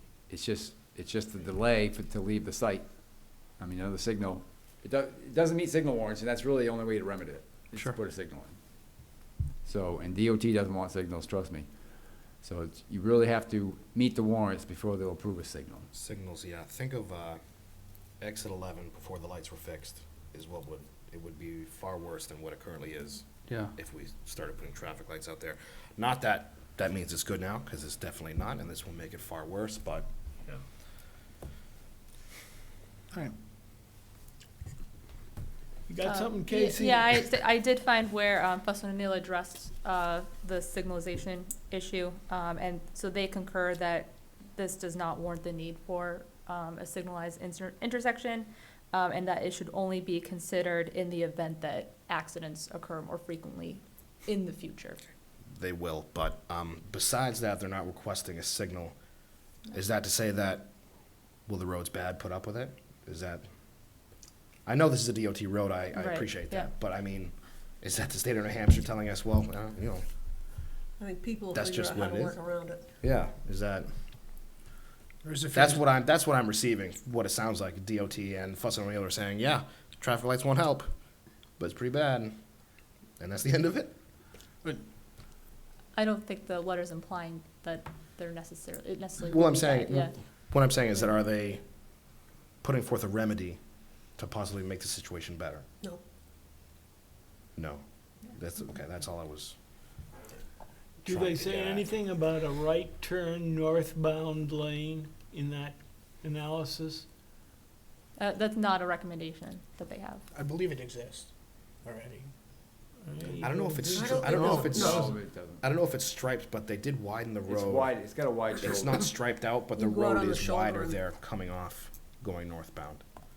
it's just, it's just the delay for, to leave the site. I mean, another signal, it does, it doesn't meet signal warrants, and that's really the only way to remedy it, is to Sure. put a signal in. So, and DOT doesn't want signals, trust me. So it's, you really have to meet the warrants before they'll approve a signal. Signals, yeah. Think of uh, exit 11 before the lights were fixed is what would, it would be far worse than what it currently is Yeah. if we started putting traffic lights out there. Not that, that means it's good now, because it's definitely not, and this will make it far worse, but Yeah. Alright. You got Uh, something, ye- Casey? Yeah, I, d- I did find where, um, Fussin O'Neill addressed, uh, the signalization issue, um, and so they concur that this does not warrant the need for, um, a signalized inter- intersection, um, and that it should only be considered in the event that accidents occur more frequently in the future. they will. But um, besides that, they're not requesting a signal. Is that to say that, well, the road's bad, put up with it? Is that, I know this is a DOT road, I, I Right, appreciate yeah. that, but I mean, is that the state of New Hampshire telling us, well, uh, you know, I think people will That's figure just out how what to it work is. around it. yeah, is that? Or is it That's fifty- what I'm. That's what I'm receiving. What it sounds like. DOT and Fuss and O'Neill are saying, yeah, traffic lights won't help, but it's pretty bad, and that's the end of it. I don't think the letter's implying that they're necessarily, it necessarily. Well, would I'm be saying- that, Yeah. What I'm saying is that are they putting forth a remedy to possibly make the situation better? No. No. That's okay. That's all I was. Do trying they to say get at. anything about a right turn northbound lane in that analysis? Uh, that's not a recommendation that they have. I believe it exists already. I don't know if it's. I I don't don't, I don't know if think it's. so. it doesn't. I don't know if it's striped, but they did widen the road. It's wide, it's got a wide It's shoulder. not striped out, but the You go out road on the is shoulder wider and- there coming off, going northbound.